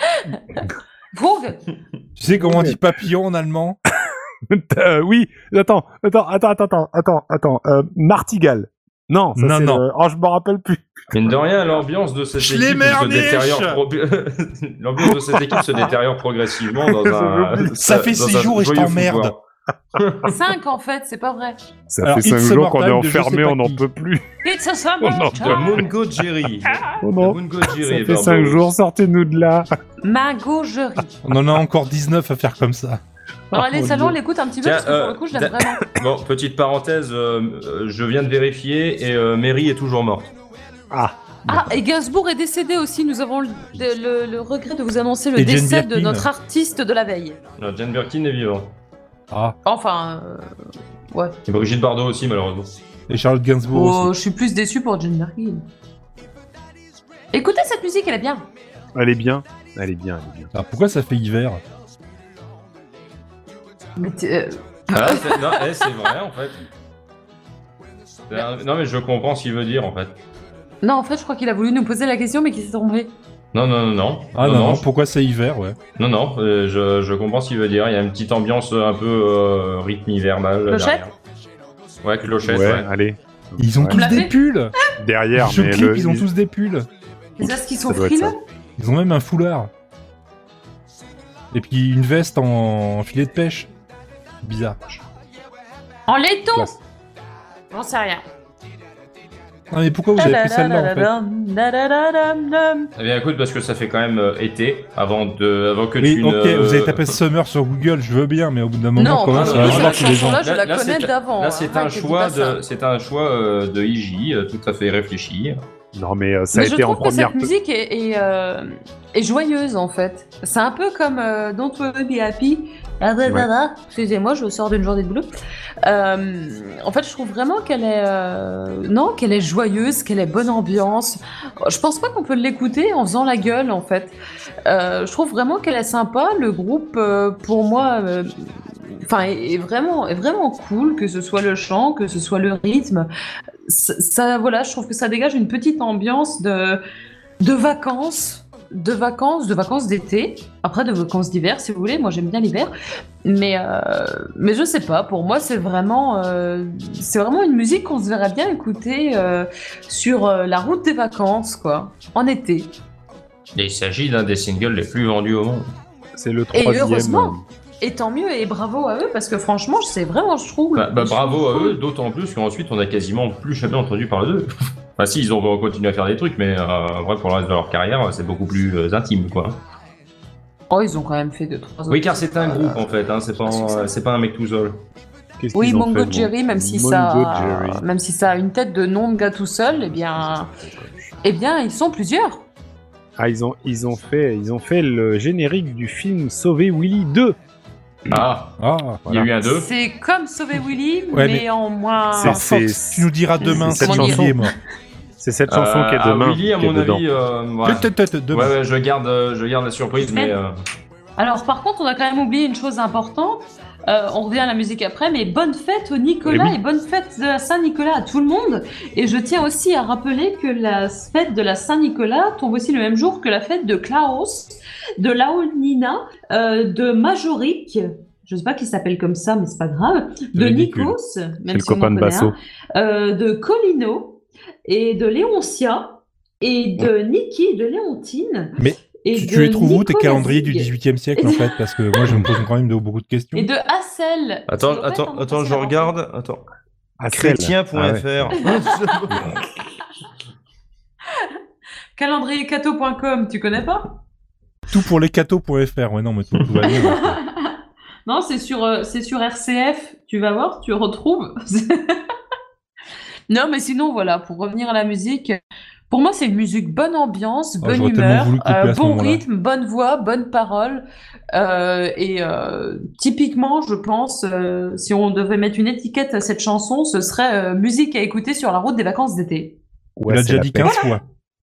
Vogel. Tu sais comment on dit papillon en allemand Euh, oui, attends, attends, attends, attends, attends, attends, attends. Euh, Martigal. Non, ça Non, c'est non. le- Oh, je me rappelle plus. Mine de rien, l'ambiance de cette équipe se Schlemmernisch détériore. pro- l'ambiance de cette équipe se détériore progressivement dans J'oublie. un. Ça fait dans six un jours et je joyeux t'emmerde. foutoir. 5 en fait, c'est pas vrai. Ça Alors, fait It's 5 jours qu'on est Summertime de je sais enfermé, pas on n'en qui. peut plus. It's a Oh, summer non, de time. Mungo Jerry. Oh De non. Mungo Ça Jerry. fait 5 jours, sortez-nous de là. Mago Jerry. On en a encore 19 à faire comme ça. Alors allez, mon celle-là on Dieu. l'écoute un petit peu Tiens, parce que euh, pour le coup je l'aime da- vraiment. Bon, petite parenthèse, euh, euh, je viens de vérifier et euh, Mary est toujours morte. Ah, Ah, et Gainsbourg est décédé aussi. Nous avons le, le- le regret de vous annoncer le Et Jane décès de Birkin. notre artiste de la veille. Non, Euh, Jane Birkin est vivante. Ah, Enfin, euh, ouais. Et Brigitte Bardot aussi, malheureusement. et Charlotte Gainsbourg aussi. Oh, je suis plus déçu pour Jane Birkin. Écoutez cette musique, elle est bien. elle est bien. Elle est bien, elle est bien. Alors Ah, pourquoi ça fait hiver Mais t'es- euh, Ah, c'est- non, eh, c'est vrai, en fait. C'est un- Non, mais je comprends ce qu'il veut dire, en fait. Non, en fait, je crois qu'il a voulu nous poser la question, mais qu'il s'est trompé. Non, non, non, non. Ah non, non, non, je- pourquoi c'est hiver, ouais. non, non, euh, je, je comprends ce qu'il veut dire. Il y a une petite ambiance un peu euh, rythme hivernal. Clochette derrière. Ouais, clochette, Ouais, ouais. allez. Ils ont Ouais. Tu l'as tous des fait pulls derrière, Je mais clique, le- ils ont tous des pulls Mais est-ce qu'ils sont Ça doit être ça. frileux Ils ont même un foulard. Et puis une veste en filet de pêche. Bizarre. En laiton Classe. J'en sais rien. Non mais pourquoi vous Ah avez pris Oh, celle-là en fait Eh bien, écoute, parce que ça fait quand même euh, été avant, de, avant que tu Oui, ok, ne- vous avez tapé Summer sur Google, je veux bien, mais au bout d'un moment, Non, quand même, non, ça non, va non, falloir non, que les gens. Là, je la connais c'est- d'avant, hein. Là, c'est un, Arrête, choix dis pas ça. de, c'est un choix euh, de IJ, euh, tout à fait réfléchi. Non, mais euh, ça Mais a je été en trouve que première. cette musique est, est, euh, est joyeuse en fait. C'est un peu comme euh, Don't Worry Be Happy. Ah, da, da, da. Excusez-moi, je sors d'une journée de boulot. Euh, en fait, je trouve vraiment qu'elle est, euh, non, qu'elle est joyeuse, qu'elle est bonne ambiance. Je pense pas qu'on peut l'écouter en faisant la gueule en fait. Euh, je trouve vraiment qu'elle est sympa. Le groupe, euh, pour moi, euh, enfin, est, est vraiment, est vraiment cool. Que ce soit le chant, que ce soit le rythme, ça, ça- voilà, je trouve que ça dégage une petite ambiance de, de vacances, de vacances, de vacances d'été. Après, de vacances d'hiver, si vous voulez. Moi, j'aime bien l'hiver, mais euh, mais je sais pas. Pour moi, c'est vraiment, euh, c'est vraiment une musique qu'on se verrait bien écouter euh, sur euh, la route des vacances, quoi, en été. Et il s'agit d'un des singles les plus vendus au monde. C'est le Et troisième. heureusement. euh, Et tant mieux, et bravo à eux, parce que franchement, c'est vraiment, je trouve. Bah, bah, je bravo à trouve eux, d'autant plus qu'ensuite on a quasiment plus jamais entendu parler d'eux. Enfin, si, ils ont continué à faire des trucs, mais euh, en vrai, pour le reste de leur carrière, c'est beaucoup plus euh, intime, quoi. cool. Oh, ils ont quand même fait deux, trois Oui, autres car c'est un trucs, groupe euh, en fait, hein, c'est pas, Ah, un succès. c'est pas un mec tout seul. euh, qu'est-ce Oui, qu'ils ont Mongo fait, Jerry, bon même si, Mongo ça, Jerry. même si ça a une tête de nom de gars tout seul, eh bien, eh bien ils sont plusieurs. Ah, ils ont, ils ont fait, ils ont fait le générique du film Sauver Willy 2. Ah, Ah, il y a eu un 2. C'est comme Sauver Willy, mais, Ouais, mais- en moins. C'est- Par Fox, c'est- tu nous diras demain c'est si cette Willy chanson. est mort. C'est cette chanson qui est demain. Willy, Euh, ah à qui est mon dedans. avis, euh, ouais. Tut, tut, tut, demain. Ouais, ouais, je garde, euh, je garde la surprise, mais euh, Alors, par contre, on a quand même oublié une chose importante. Euh, on revient à la musique après, mais bonne fête au Nicolas Eh et, bonne fête de la Saint-Nicolas à tout le monde. Et je tiens aussi à rappeler que la fête de la Saint-Nicolas tombe aussi le même jour que la fête de Klaus, de Laonina, euh, de Majoric. Je sais pas qui s'appelle comme ça, mais c'est pas grave. De Ridicule. Nikos, C'est même le si on en copain de connaît un. Basso. Euh, de Colino et de Léoncia et de Niki, de Léontine. Mais et Tu, de tu les trouves où tes Nicolas calendriers du Zig, 18 e siècle en fait Parce que moi je me pose quand même de- beaucoup de questions. Et de Hassel. attends, Je répète, attends, hein, attends, Hassel, je avant. regarde. Attends. Ah, celle. Chrétien.fr. Ah ouais. Calendriercato.com, tu connais pas Tout pour les cathos.fr, ouais non mais tout, tout va bien. Non, c'est sur, euh, c'est sur RCF. Tu vas voir, tu retrouves. non, mais sinon, voilà, pour revenir à la musique, Pour moi, c'est une musique bonne ambiance, Oh, bonne j'aurais tellement humeur, voulu que t'étais euh, à ce bon moment-là. rythme, bonne voix, bonne parole. Euh, et euh, typiquement, je pense, euh, si on devait mettre une étiquette à cette chanson, ce serait euh, musique à écouter sur la route des vacances d'été. Tu Ouais, l'as c'est déjà la dit pêche. 15 fois.